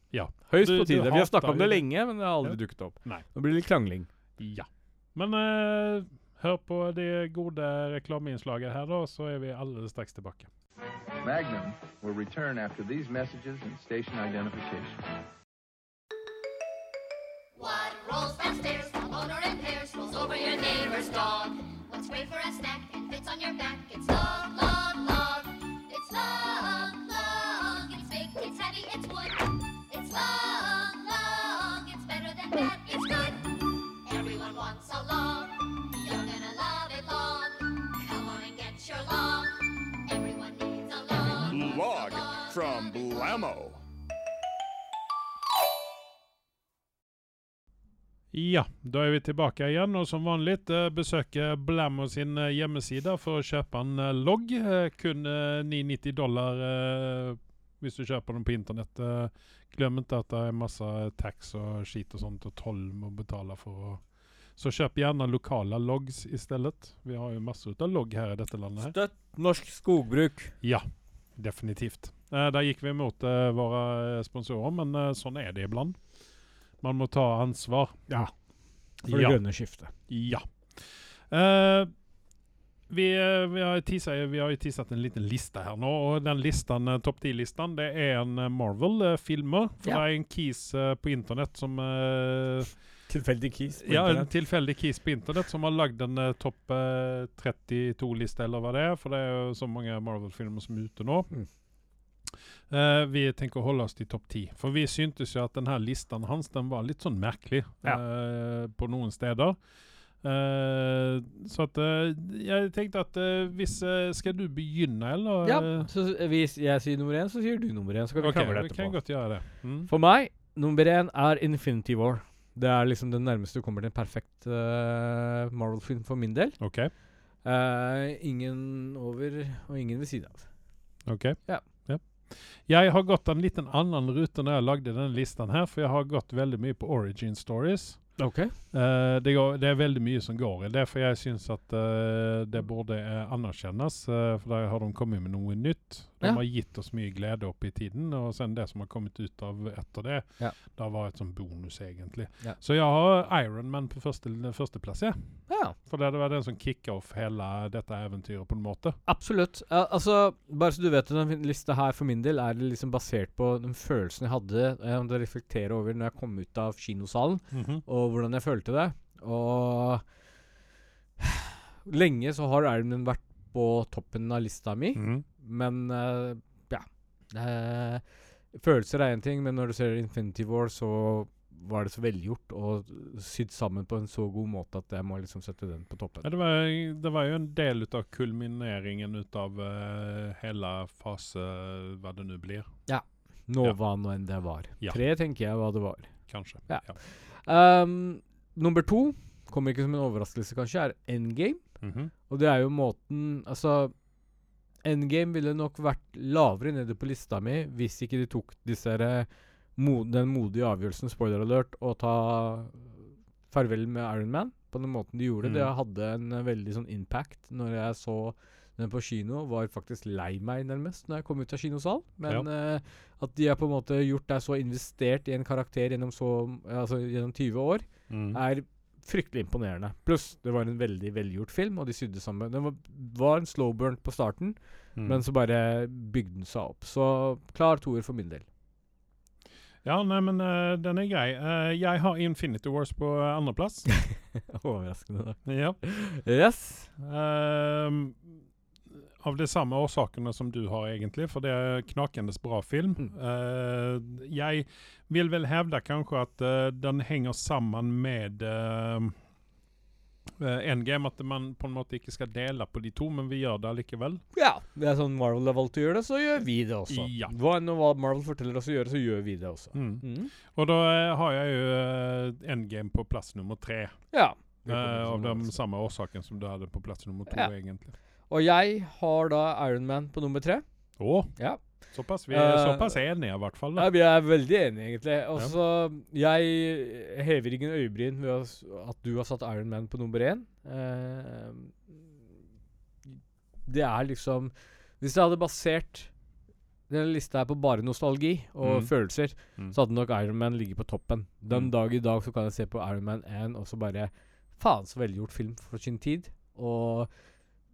Ja. Høyst Du- på du tide. Vi har hater snakka om jo det det. lenge, men det har aldri dukket opp. Nei. Nå blir det litt krangling. Ja. Men eh, hør på det gode reklameinnslaget her, da, så er vi alle straks tilbake. Magnum will return after these messages and station identification. What rolls downstairs, the motor impairs, rolls over your neighbor's dog. What's great for a snack and fits on your back? It's log, log, log. It's log, log. It's big, it's heavy, it's wood. It's log, log. It's better than bad, it's good. Everyone wants a log. You're gonna love it long. Come on and get your log. Everyone needs a log. Log from Blammo. Ja, da er vi tilbake igjen, og som vanlig eh, besøke Blammo sin eh, hjemmeside for å kjøpe en eh, logg. Eh, kun eh, 990 dollar eh, hvis du kjøper den på internett. Eh, glem ikke at det er masse eh, tax og skit og sånt, og toll må betale for. å... Så kjøp gjerne lokale logs i stedet. Vi har jo masse ut av logg her i dette landet. her. Støtt norsk skogbruk. Ja, definitivt. Eh, der gikk vi imot eh, våre eh, sponsorer, men eh, sånn er det iblant. Man må ta ansvar. Ja. For det Ja. grønne skiftet. Ja. Eh, vi, eh, vi, har teasat, vi har ju teasat en liten lista här nu och den listan, eh, topp 10-listan, det är en eh, Marvel-filmer. För Ja. det är en keys eh, på internet som... eh, Tilfeldig kis. på ja, en internett. tilfeldig keys på internet som har lagd en eh, topp eh, 32-liste, eller hva det er. For det er jo så mange Marvel-filmer som er ute nå. Mm. Eh, vi tenker å holde oss til topp 10. For vi syntes jo at denne listen hans den var litt sånn merkelig Ja. eh, på noen steder. Eh, så at eh, Jeg tenkte at eh, hvis eh, Skal du begynne, eller? Ja, Eh, så s- hvis jeg sier nummer én, så sier du nummer én. Så kan vi ok, krangle vi kan etterpå. godt gjøre det. Mm. For meg, nummer én er Infinity War. Det er liksom det nærmeste du kommer til en perfekt eh, Marvel-film for min del. OK. Eh, ingen over, og ingen ved siden av. Ok. Ja. Ja. Jeg har gått en liten annen rute når jeg lagde denne listen her, for jeg har gått veldig mye på origin stories. Ok. Eh, det, går, det er veldig mye som går i det, for jeg syns at eh, det burde eh, anerkjennes. eh, for der har de kommet med noe nytt. De Ja. har gitt oss mye glede opp i tiden, og sen det som har kommet ut av etter det, Ja. det har vært som sånn bonus, egentlig. Ja. Så jeg har Ironman på første, førsteplass, jeg. Ja, For det var den som kicka off hele dette eventyret, på en måte. absolutt. Eh, altså, bare så du vet, denne lista her for min del er det liksom basert på den følelsen jeg hadde eh, om det jeg reflekterer over når jeg kom ut av kinosalen. og hvordan jeg følte det. Og lenge så har Iron Man vært på toppen av lista mi, Mhm. men eh, ja Eh, Følelser er én ting, men når du ser Infinity War, så var det så velgjort og sydd sammen på en så god måte at jeg må liksom sette den på toppen. Ja, det, var, det var ju en del utav kulmineringen utav uh, hela fas, eh, vad det nu blir, Nå ja. hva nå enn det var. Ja. Tre tenker jeg hva det var. kanske. Ja. Um, Ehm, nummer to kommer ikke som en overraskelse kanskje, er Endgame. Mhm. Og det er jo måten Altså, Endgame ville nok vært lavere nede på lista mi hvis ikke de tok disse her, eh, mo den modige avgjørelsen, spoiler alert, å ta farvel med Iron Man på den måten de gjorde. Det Mm. hadde en eh, veldig sånn impact når jeg så den på kino. Var faktisk lei meg nærmest når jeg kom ut av kinosal. Men eh, at de har på en måte gjort deg så investert i en karakter gjennom, så, altså, gjennom 20 år, Mm. er fryktelig imponerende. Pluss, det var en veldig velgjort film, og de sydde sammen. Den var, var en slow burn på starten, Mm. men så bare bygde den seg opp. Så klar toer for min del. Ja, nei, men eh, den er grei. Eh, jeg har Infinity Wars på eh, andreplass. Overraskende. da. ja. Yes. Ehm, av de samme årsakene som du har, egentlig, for det er knakendes bra film. Mm. Eh, jeg vil vel hevde kanskje at eh, den henger sammen med uh, Endgame, at man på en måte ikke skal dele på de to, men vi gjør det likevel. Ja, det er sånn Marvel har valgt å gjøre det, så gjør vi det også. Ja. Hva enn og hva Marvel forteller oss å gjøre, så gjør vi det også. Mm. Mm. Og da eh, har jeg jo eh, Endgame på plass nummer tre, Ja. eh, av den samme årsaken som du hadde på plass nummer to, Ja. egentlig. Og jeg har da Iron Man på nummer tre. Å, Ja. såpass. Vi er Eh, såpass enige, i hvert fall. Nei, Da. vi er veldig enige, egentlig. Og så Jeg hever ingen øyebryn ved å s- at du har satt Iron Man på nummer én. Eh, det er liksom Hvis jeg hadde basert denne lista her på bare nostalgi og Mm. følelser, Mm. så hadde nok Iron Man ligget på toppen. Mm. Den dag i dag så kan jeg se på Iron Man 1 og så bare Faen så velgjort film for sin tid. Og